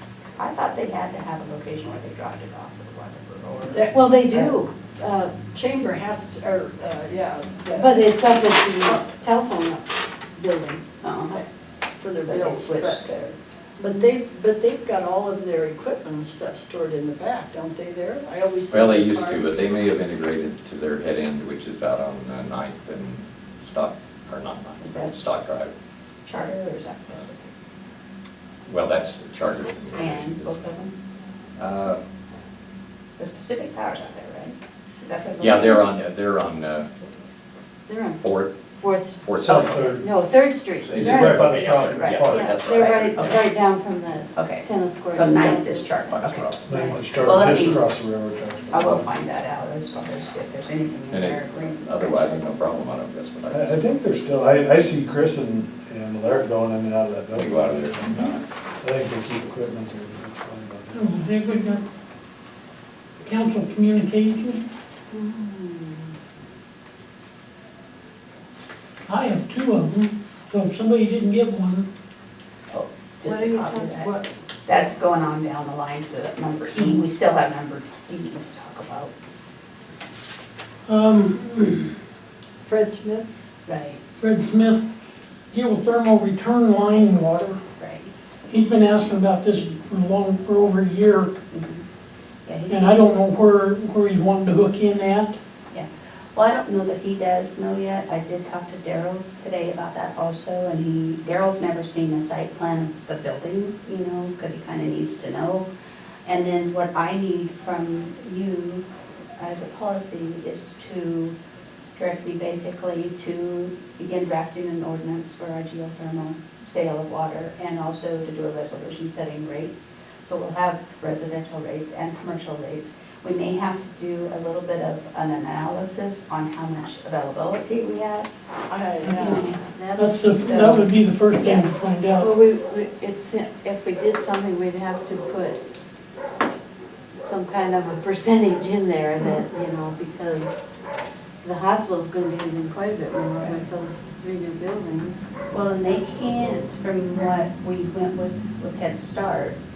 I thought they had to have a location where they dropped it off or whatever, That well, they do, uh, chamber has to, or, uh, yeah, but that- it's up at the telephone building. Uh-huh. for or. their So they bills. switched But their, but they, but they've got all of their equipment and stuff stored in the back, don't they there? I always see. Well, they their used to, cars. but they may have integrated to their head end, which is out on uh, Ninth and Stock, or not Is that- Ninth, uh, Stock Drive. charter or something. Well, that's Charter And Communications. both of them, Uh, the specific powers out there, right? Is that what it Yeah, was? they're on, they're on uh, They're on Fourth, Fourth, Fourth. South Avenue. Third. no, Third Street. Is it They're- right by the shop? Right, Park. Yeah, that's they're right, yeah. right down from the Okay. tennis court. So ninth is charter, okay. Right. They want to Well, let start just me- across the railroad tracks. I will find that out as far as if there's anything in And it- their agreement. Otherwise, no problem, I don't guess, but I I, I just, think they're still, I, I see Chris and, and Larry going in and out of that we building. go out of there sometime. I think they keep equipment there. It's fine, but- Oh, They would got council communication. Hmm. I have two of them, so if somebody didn't get one, Oh, What Just are a you copy talking- of that. what- That's going on down the line to number E. We still have number D to talk about. um, Fred Smith, Right, Fred Smith, geothermal return line water. right. He's been asking about this for long, for over a year, Yeah, he- and I don't know where, where he's wanting to hook in at. Well, I don't know that he does know yet. I did talk to Daryl today about that also, and he, Daryl's never seen a site plan of the building, you know, because he kind of needs to know. And then what I need from you as a policy is to direct me basically to begin drafting an ordinance for our geothermal sale of water, and also to do a resolution setting rates. So we'll have residential rates and commercial rates. We may have to do a little bit of an analysis on how much availability we have. I, uh, Yeah. That's, That's, the- that would be the first thing to find well, out. we, we- it's, if we did something, we'd have to put some kind of a percentage in there that, you know, because the hospital's gonna be using quite a bit more with those three new buildings. Well, and they can't, from what we went with, with Head Start,